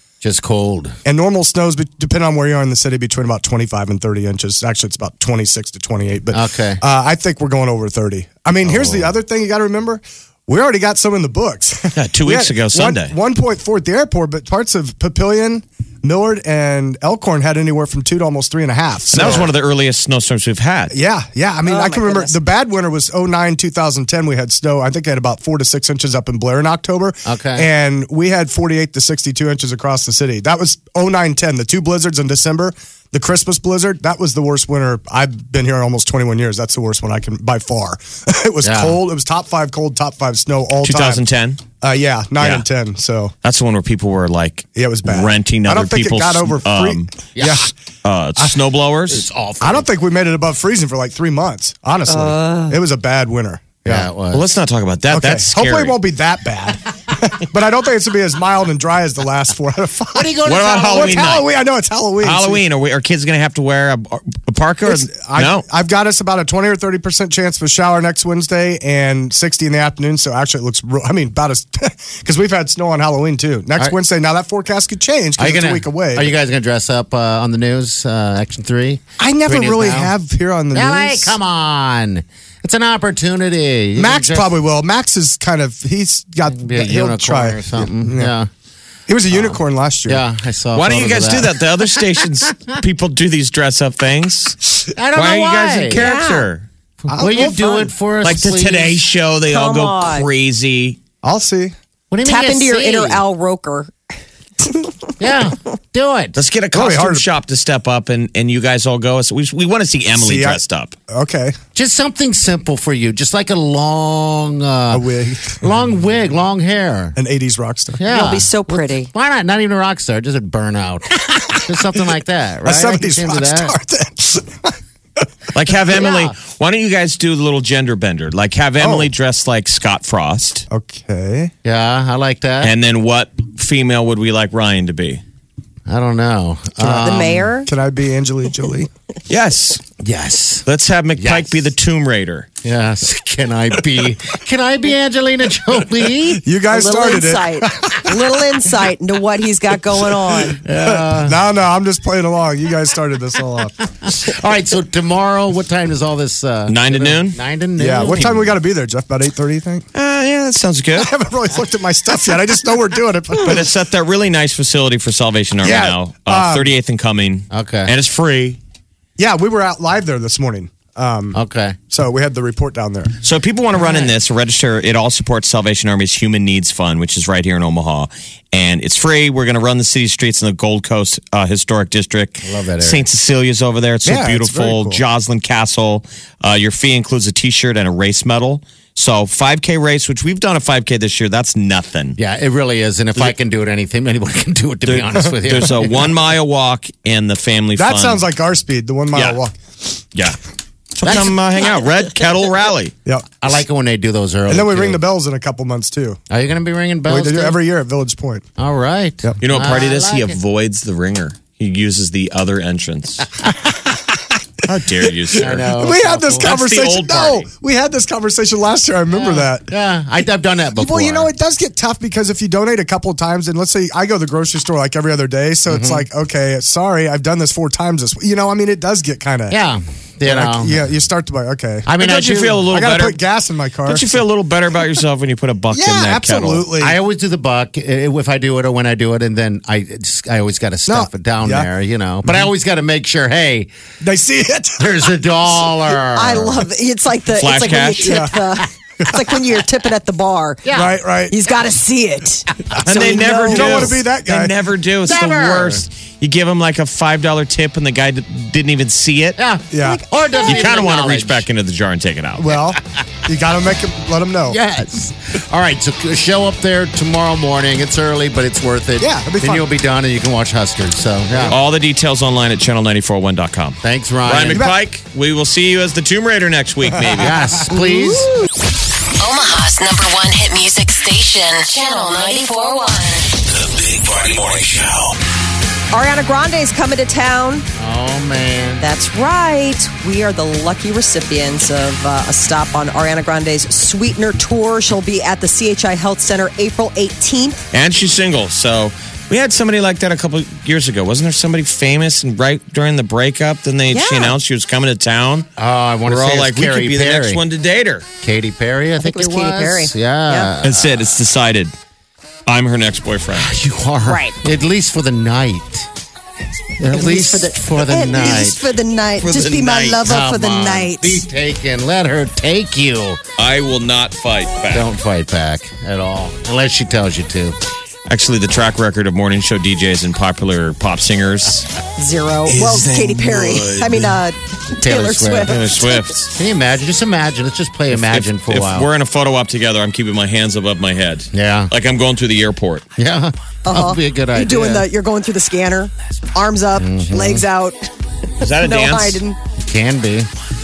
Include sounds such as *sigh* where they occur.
Just cold. And normal snows, be- depending on where you are in the city, between about 25 and 30 inches. Actually, it's about 26 to 28. But Okay. Oh. uh, I think we're going over 30. I mean, here's the other thing you got to remember. We already got some in the *laughs* books. Yeah, two We weeks had ago, one- Sunday. 1.4 at the airport, but parts of Papillion, Millard, and Elkhorn had anywhere from two to almost three and a half. and So, that was one of the earliest snowstorms we've had. yeah, yeah. I mean, Oh, I my can remember goodness. the bad winter was 09, 2010. We had snow. I think I had about four to six inches up in Blair in October. Okay. And we had 48 to 62 inches across the city. That was 09, 10. The two blizzards in December, the Christmas blizzard, that was the worst winter. I've been here almost 21 years. That's the worst one I can, by far. *laughs* it was Yeah. cold. It was top five cold, top five snow all time. 2010. Uh, yeah, nine Yeah. and ten. So That's the one where people were like, yeah, it was bad. renting I other don't think people's it got over. Free- um, yeah. uh, snow blowers. awful. I don't think we made it above freezing for like three months. Honestly, Uh. it was a bad winter. Yeah, it was. Well, let's not talk about that. Okay. That's scary. Hopefully, it won't be that bad. *laughs* but I don't think it's gonna be as mild and dry as the last four out of five. What, What *laughs* about Halloween? it's night? Halloween. I know it's Halloween. Halloween. Are, we, are kids going to have to wear a, a parka? Or, It's- I, no. I've got us about a twenty or thirty percent chance of a shower next Wednesday and sixty in the afternoon. So actually, it looks. Real, I mean, about as *laughs* because we've had snow on Halloween too. Next Are- Wednesday. Now that forecast could change Are because you it's gonna, a week away. Are you guys going to dress up uh, on the news? Uh, Action three. I never Three News really Now? have here on the LA, news. come on! It's an opportunity. You Max can dress- probably will. Max is kind of he's got be a he'll unicorn try. or something. Yeah, yeah. Oh. He was a unicorn last year. I saw. Why don't you guys photos of do that? The other stations, people do these dress up things. I don't why know are you guys why. in character? Will you do it for us? Like the please? Today Show, they all Come go on. crazy. I'll see. What do you mean Tap you into your see? inner Al Roker. Yeah, *laughs* do it. Let's get a Probably costume hard to- shop to step up, and, and you guys all go. So we, we want to see Emily See, I- dressed up. Okay. Just something simple for you, just like a long, uh, A wig. long wig, long hair. An 80s rock star. Yeah, You'll be so pretty. Why not? Not even a rock star, just *laughs* a burnout, just something like that, A right? I could 70s change rock that. star. Then. Like have Emily. Yeah. Why don't you guys do the little gender bender? Like have Emily Oh. dressed like Scott Frost, okay. Yeah, I like that. and then what female would we like Ryan to be? I don't know. Uh, Um, the mayor. Can I be Angelina Jolie? Yes, yes, let's have McPike Yes. be the Tomb Raider. yes. *laughs* Can I be? Can I be Angelina Jolie? *laughs* *laughs* You A guys little started it. insight. A *laughs* little insight into what he's got going on. No, no, I'm just playing along. You guys started this *laughs* all off. All right. So tomorrow, what time is all this? Uh, Nine to noon? Nine to noon. Yeah. What time we got to be there, Jeff? About 8.30, you think? *laughs* I Uh, yeah, that sounds good. haven't really looked at my stuff yet. I just know we're doing *laughs* it. But it's at that really nice facility for Salvation Army Yeah, now, uh, um, 38th and Coming. Okay. And it's free. yeah, we were out live there this morning. Um, Okay. so we had the report down there. So if people want to run in this, register. It all supports Salvation Army's Human Needs Fund, which is right here in Omaha. And it's free. We're going to run the city streets in the Gold Coast uh, Historic District. love that area. St. Cecilia's over there. It's so Yeah, it's beautiful. very cool. Joslin Castle. Uh, your fee includes a t shirt and a race medal. So 5K race, which we've done a 5K this year, that's nothing. Yeah, it really is. And if I can do it, anything *laughs* anyone can do it. To be honest with you, There's a one mile walk and the family That fun. sounds like our speed, the one mile Yeah. walk. yeah. So come uh, hang out, Red Kettle Rally. Yeah. I like it when they do those early. And then we too. ring the bells in a couple months too. Are you going to be ringing We bells do too? every year at Village Point. All right. You know what part of I this? he like it. avoids the ringer. He uses the other *laughs* entrance. How dare you, sir? I know. *laughs* we had That's Awful. this the conversation. old No, party. we had this conversation last year. I remember that. Yeah, I, I've done that before. Well, you know, it does get tough because if you donate a couple times, and let's say I go to the grocery store like every other day, so Mm-hmm. it's like, okay, sorry, I've done this four times this. You know, I mean, it does get kind of Yeah, you know. yeah, you start to buy. Okay, I mean, But I don't you do- feel a little I got to better? put gas in my car. Don't you feel a little better about yourself when you put a buck yeah, in that kettle? absolutely. I always do the buck i- if I do it or when I do it, and then I just, I always got to stuff it down yeah. Mm-hmm. there, you know. But I always got to make sure. Hey, they see it. *laughs* there's a dollar. Uh, I love it. It's like the Flash it's like when you cash? tip the it's like when you're tipping at the bar. Yeah. Right, right. He's got to see it. And So they he knows. never do. You don't wanna be that guy. They never do. It's the Never. worst. You give them like a five dollar tip, and the guy d- didn't even see it. Yeah, Yeah. Or it doesn't You even kind of want to reach acknowledge. back into the jar and take it out. well, you got to make them let them know. Yes. All right. So show up there tomorrow morning. It's early, but it's worth it. Yeah, it'll be Then fun. you'll be done, and you can watch Huskers. So yeah. All the details online at channel941.com. Thanks, Ryan Ryan. McPike, we will see you as the Tomb Raider next *laughs* week, maybe. yes, please. Omaha's number one hit music station, Channel 94.1. The Big Party Morning Show. Ariana Grande's coming to town. Oh man. That's right. We are the lucky recipients of uh, a stop on Ariana Grande's Sweetener tour. She'll be at the CHI Health Center April 18th. and she's single. So we had somebody like that a couple years ago, wasn't there? Somebody famous and right during the breakup, then they she Yeah. announced she was coming to town. Oh, I want to We're say all it's like, we Carrie could be Perry. the next one to date her. Katy Perry, I, think, it was Katy Perry. Yeah. That's it. It's decided. I'm her next boyfriend. *laughs* You are Right. At least for the night. At, least, for the, at night. least for the night. For Just the be night. my lover for Come the on, night. Be taken. Let her take you. I will not fight back. Don't fight back at all, unless she tells you to. Actually, the track record of morning show DJs and popular pop singers, Zero. Well, Isn't Katy Perry. I mean, uh, Taylor, Taylor Swift. Swift. Taylor Swift. Can you imagine? Just imagine. Let's just play imagine if, for a if while. we're in a photo op together, I'm keeping my hands above my head. Yeah. *laughs* Like I'm going through the airport. yeah, that'll be a good Oh, You're idea. Uh-huh. Mm-hmm. doing the. You're going through the scanner, arms up, legs out. Is that a no dance? hiding. Can be.